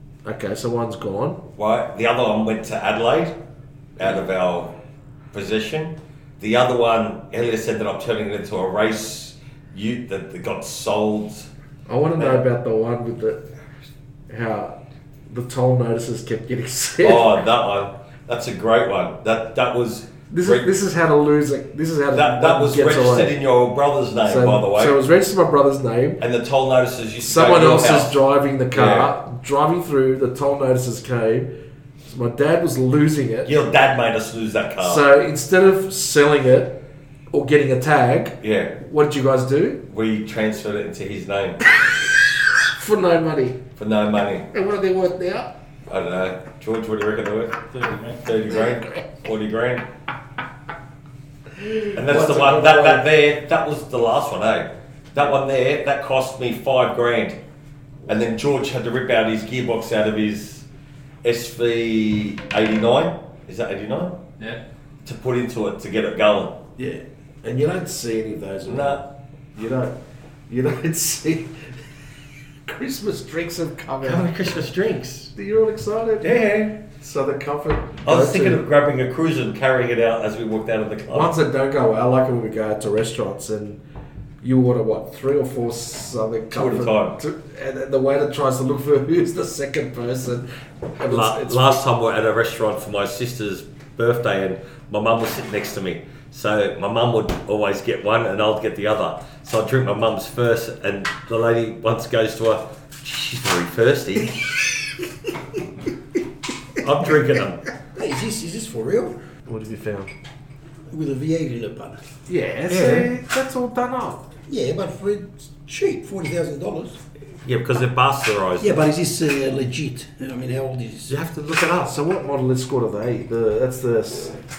Okay, so one's gone. right? The other one went to Adelaide, out of our possession. The other one, Elias ended up turning it into a race ute that, that got sold. I want to know about the one with the how the toll notices kept getting set. Oh, that one. That's a great one. That that was This reg- is this is how to lose. Like, this is how to that, that was gets registered away. in your brother's name, so, by the way. so it was registered my brother's name. and the toll notices used to go Someone to your else house. is driving the car, driving through. The toll notices came. So my dad was losing it. Your dad made us lose that car. So instead of selling it or getting a tag, yeah, what did you guys do we transferred it into his name for no money? for no money. And what are they worth now? I don't know. George, what do you reckon they're worth? 30, mate. 30 grand, 40 grand. And that's What's the a one, good that, one? that there, that was the last one, eh? That one there, that cost me five grand. And then George had to rip out his gearbox out of his SV89, is that 89? Yeah. To put into it to get it going. Yeah, and you don't see any of those. around. No. you don't. You don't see. Christmas drinks have come How out. many Christmas drinks? You're all excited. Yeah. So the comfort. I was go-to. thinking of grabbing a cruiser and carrying it out as we walked out of the club. ones that don't go out, like when we go out to restaurants and you order what three or four something Two at a comfort- time. two- and then the waiter tries to look for who's the second person. And La- it's, it's, last time we were at a restaurant for my sister's birthday, and my mum was sitting next to me. So my mum would always get one, and I'd get the other. So I'd drink my mum's first, and the lady once goes to her, she's very thirsty. I'm drinking them. Hey, is this, is this for real? what have you found? With a V8 in it, but. Yeah, Yeah. see, that's all done up. Yeah, but for it's cheap, $40,000. Yeah, because they're bastardised. Yeah, but is this uh, legit? I mean, how old is You this? have to look it up. So what model escort are they? The that's the. s-